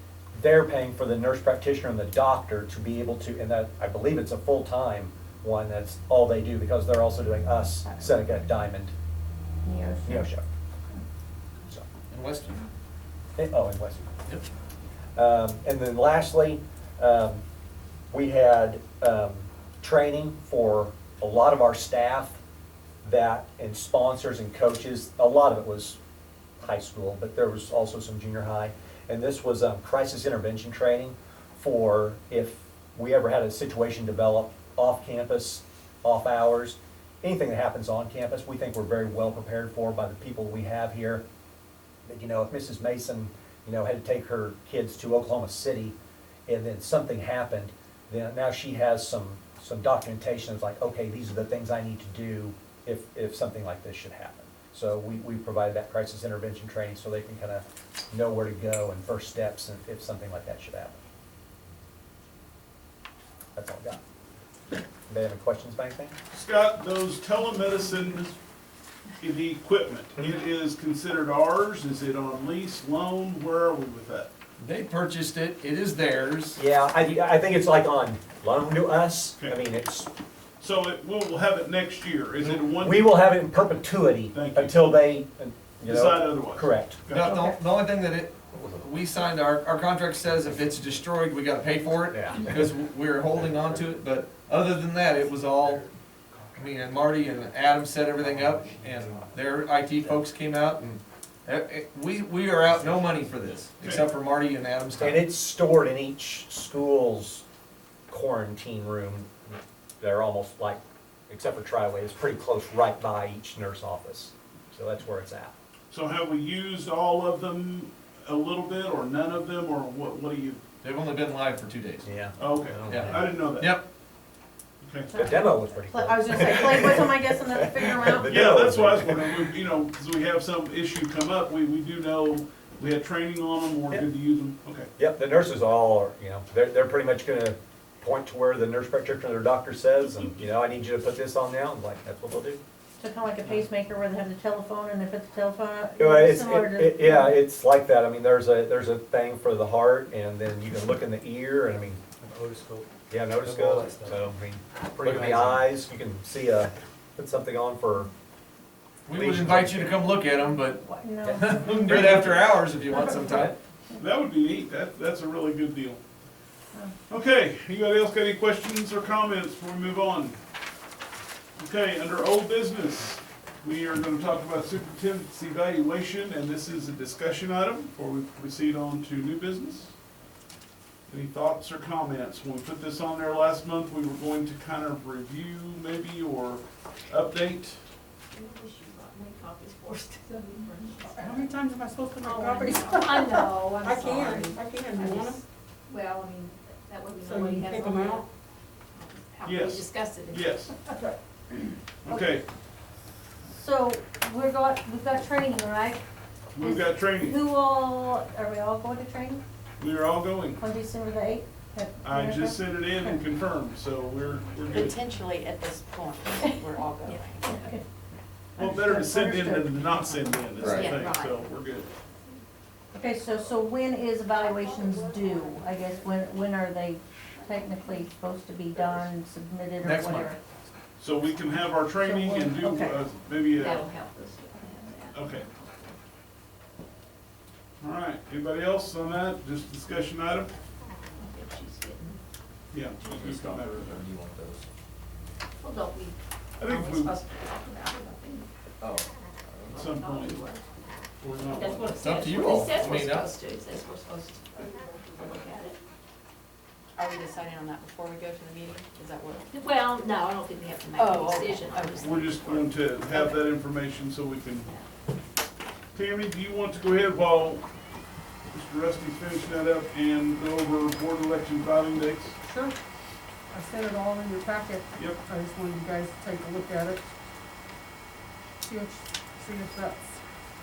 they're paying for the nurse practitioner and the doctor to be able to, and that, I believe it's a full-time one, that's all they do because they're also doing us, Seneca Diamond, Neosho. So, In Weston. eh, Oh, and Western. Yep. Um, And then lastly, um, we had um, training for a lot of our staff that, and sponsors and coaches. A lot of it was high school, but there was also some junior high. And this was um, crisis intervention training for if we ever had a situation develop off campus, off hours, anything that happens on campus, we think we're very well prepared for by the people we have here that, you know, if Mrs. Mason, you know, had to take her kids to Oklahoma City and then something happened, then now she has some, some documentation, it's like, okay, these are the things I need to do if, if something like this should happen. So we, we provided that crisis intervention training so they can kind of know where to go and first steps and if something like that should happen. That's all I got. Anybody have any questions about anything? Scott, those telemedicine, the equipment, it is considered ours, is it on lease, loan, where are we with that? They purchased it, it is theirs. Yeah, I, I think it's like on loan to us. I Okay. mean, it's, So it, we'll, we'll have it next year, is it a one? We will have it in perpetuity Thank you. until they, you Decide know, otherwise. correct. No, the, the only thing that it, we signed, our, our contract says if it's destroyed, we gotta pay for it. Yeah. Because we're holding on to it, but other than that, it was all, I mean, and Marty and Adam set everything up and their IT folks came out and eh, eh, we, we are out no money for this, except for Marty and Adam's And time. it's stored in each school's quarantine room. They're almost like, except for Triway, it's pretty close right by each nurse office. So that's where it's at. So have we used all of them a little bit, or none of them, or what, what do you, oh, They've only been live for two days. Yeah. okay, Yeah. I didn't know that. Yep, The Okay. demo was pretty Pla- cool. I was gonna say, play with them, I guess, and then figure them out. Yeah, that's why I was wondering, we- you know, because we have some issue come up, we, we do know, we had training on them, we're good to use them, okay. Yep, the nurses all are, you know, they're, they're pretty much gonna point to where the nurse practitioner or their doctor says, and, you know, I need you to put this on now, and like, that's what they'll do. So kind of like a pacemaker where they have the telephone and they put the telephone, Well, it's, similar it, to. it- yeah, it's like that. I mean, there's a, there's a thing for the heart and then you can look in the ear and I mean, Otoscope. yeah, notice All goes. that stuff. So, I mean, Pretty look in the amazing. eyes, you can see a, put something on for, we would invite you to come look at them, but What? No, we can do it after hours if you want sometime. That would be neat, that, that's a really good deal. Okay, anybody else got any questions or comments before we move on? Okay, under old business, we are gonna talk about superintendent's evaluation, and this is a discussion item before we proceed on to new business. Any thoughts or comments? When we put this on there last month, we were going to kind of review maybe or update. How many times am I supposed to make copies? I know, Oh, I I'm sorry. can, I can, I you want 'em? just- Well, I mean, that would be. So you pick them out? How we Yes. discussed it. Yes. Okay, so we're got, we've got training, right? we've got training. Who all, are we all going to training We are all going. on December the eighth? I just sent it in and confirmed, so we're, we're good. Potentially at this point, we're all going. Well, better to send in than to not send in, is the Right. thing, Yeah, so we're good. Okay, so, so when is evaluations due? I guess, when, when are they technically supposed to be done, submitted, or Next month. whatever? So we can have our training and do, Okay. uh, maybe, a- That'll help us with that. okay. All right, anybody else on that? Just discussion item? If she's getting, Yeah. it's just a matter of- you want those? well, don't we, I aren't think we we, supposed to talk about it? I think- Oh. at some thought we point, were. we're not. That's what it It's up says. to you It all. says I we're mean, uh, supposed to, it says we're supposed to look at it. Are we deciding on that before we go to the meeting? Is that what? Well, no, I don't think we have to make Oh, a okay. decision. I'm just- We're just going to have that information so we can. Tammy, do you want to go ahead while Mr. Rusty's finishing that up and go over board election filing dates? Sure. I sent it all in your packet. Yep. I just wanted you guys to take a look at it. See if, see if that's